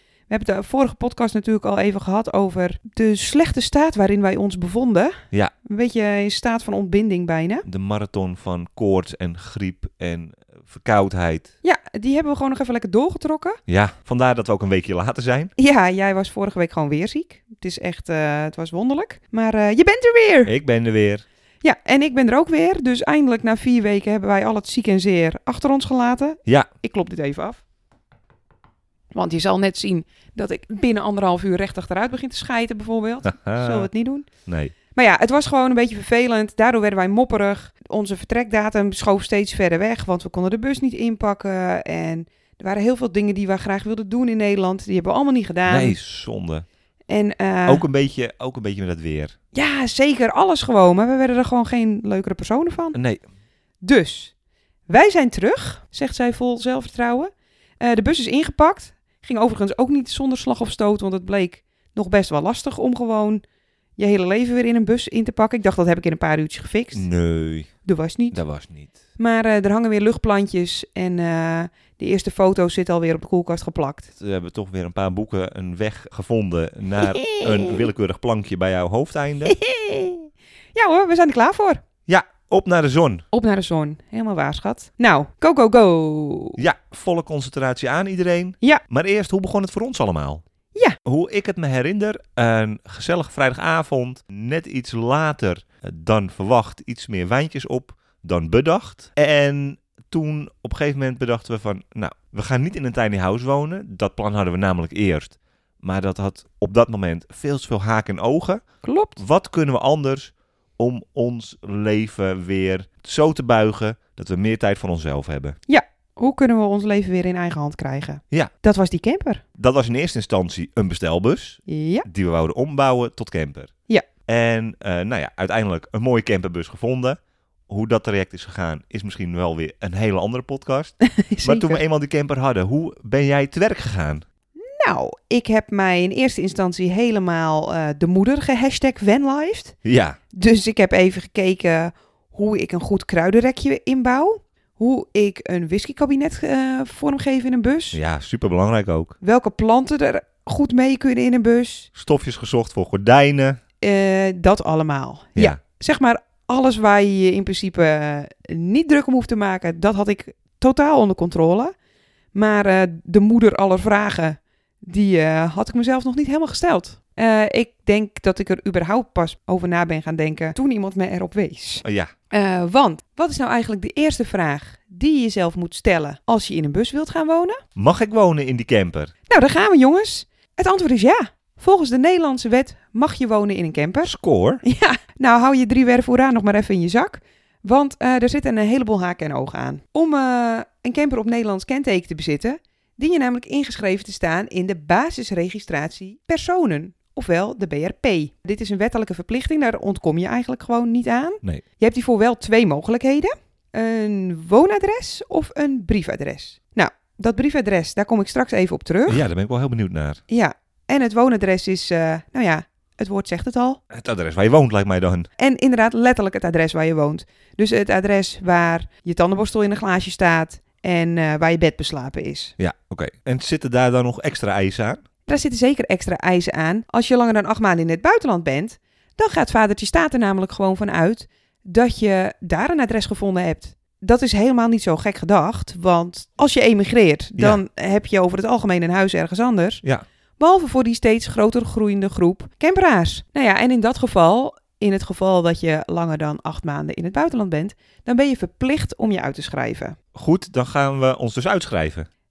We hebben de vorige podcast natuurlijk al even gehad over de slechte staat waarin wij ons bevonden. Ja. Een beetje in staat van ontbinding bijna. De marathon van koorts en griep en eh, verkoudheid. Ja, die hebben we gewoon nog even lekker doorgetrokken. Ja, vandaar dat we ook een weekje later zijn. Ja, jij was vorige week gewoon weer ziek. Het is echt, eh, het was wonderlijk. Maar eh, je bent er weer! Ik ben er weer. Ja, en ik ben er ook weer. Dus eindelijk na vier weken hebben wij al het ziek en zeer achter ons gelaten. Ja. Ik klop dit even af. Want je zal net zien dat ik binnen anderhalf uur recht achteruit begin te schijten bijvoorbeeld. Eh. Zullen we het niet doen? Nee. Maar ja, het was gewoon een beetje vervelend. Daardoor werden wij mopperig. Onze vertrekdatum schoof steeds verder weg, want we konden de bus niet inpakken. En er waren heel veel dingen die wij graag wilden doen in Nederland. Die hebben we allemaal niet gedaan. Nee, zonde. En eh, Ook een beetje, ook een beetje met dat weer. ja, zeker alles gewoon. Maar we werden er gewoon geen leukere personen van. Nee. Dus, wij zijn terug, zegt zij vol zelfvertrouwen. Eh, de bus is ingepakt. Ging overigens ook niet zonder slag of stoot, want het bleek nog best wel lastig om gewoon je hele leven weer in een bus in te pakken. Ik dacht, dat heb ik in een paar uurtjes gefixt. Mm. Nee, Dat was niet. dat was niet. Maar eh, er hangen weer luchtplantjes en eh, de eerste foto's zitten alweer op de koelkast geplakt. We hebben toch weer een paar boeken een weg gevonden naar Eh, een willekeurig plankje bij jouw hoofdeinde. Ja hoor, we zijn er klaar voor. Op naar de zon. Op naar de zon. Helemaal waar, schat. Nou, go, go, go. Ja, volle concentratie aan iedereen. Ja. Maar eerst, hoe begon het voor ons allemaal? Ja. Hoe ik het me herinner, een gezellige vrijdagavond, net iets later eh, dan verwacht, iets meer wijntjes op dan bedacht. En toen op een gegeven moment bedachten we van, nou, we gaan niet in een tiny house wonen. Dat plan hadden we namelijk eerst. Maar dat had op dat moment veel te veel haken en ogen. Klopt. Wat kunnen we anders om ons leven weer zo te buigen dat we meer tijd voor onszelf hebben? Hoe kunnen we ons leven weer in eigen hand krijgen? Ja. Dat was die camper. Dat was in eerste instantie een bestelbus Ja. die we wouden ombouwen tot camper. Ja. En eh, nou ja, uiteindelijk een mooie camperbus gevonden. Hoe dat traject is gegaan is misschien wel weer een hele andere podcast. Maar toen we eenmaal die camper hadden, hoe ben jij te werk gegaan? Nou, ik heb mij in eerste instantie helemaal eh, de moeder gehashtag vanlifed. Ja, Dus ik heb even gekeken hoe ik een goed kruidenrekje inbouw. Hoe ik een whiskykabinet eh, vormgeef in een bus. ja superbelangrijk ook. Welke planten er goed mee kunnen in een bus. Stofjes gezocht voor gordijnen. Eh, dat allemaal. Ja. Zeg maar alles waar je je in principe eh, niet druk om hoeft te maken. Dat had ik totaal onder controle. Maar eh, de moeder aller vragen, die eh, had ik mezelf nog niet helemaal gesteld. Eh, ik denk dat ik er überhaupt pas over na ben gaan denken toen iemand me erop wees. Ja. Oh ja. Eh, want wat is nou eigenlijk de eerste vraag die je jezelf moet stellen als je in een bus wilt gaan wonen? Mag ik wonen in die camper? Nou, daar gaan we jongens. Het antwoord is ja. Volgens de Nederlandse wet mag je wonen in een camper. Score. Ja, nou hou je drie werven hoera nog maar even in je zak. Want eh, er zitten een heleboel haken en ogen aan. Om eh, een camper op Nederlands kenteken te bezitten, dien je namelijk ingeschreven te staan in de basisregistratie personen, ofwel de BRP. Dit is een wettelijke verplichting, daar ontkom je eigenlijk gewoon niet aan. Nee. Je hebt hiervoor wel twee mogelijkheden: een woonadres of een briefadres. Nou, dat briefadres, daar kom ik straks even op terug. Ja, daar ben ik wel heel benieuwd naar. Ja, en het woonadres is, eh, nou ja, het woord zegt het al. Het adres waar je woont lijkt mij dan. En inderdaad letterlijk het adres waar je woont. Dus het adres waar je tandenborstel in een glaasje staat en eh, waar je bed beslapen is. Ja, oké. En zitten daar dan nog extra eisen aan? Daar zitten zeker extra eisen aan. Als je langer dan acht maanden in het buitenland bent, dan gaat vadertje staat er namelijk gewoon van uit dat je daar een adres gevonden hebt. Dat is helemaal niet zo gek gedacht, want als je emigreert, Ja. dan heb je over het algemeen een huis ergens anders. Ja. Behalve voor die steeds groter groeiende groep camperaars. Nou ja, en in dat geval, in het geval dat je langer dan acht maanden in het buitenland bent, dan ben je verplicht om je uit te schrijven. Goed, dan gaan we ons dus uitschrijven.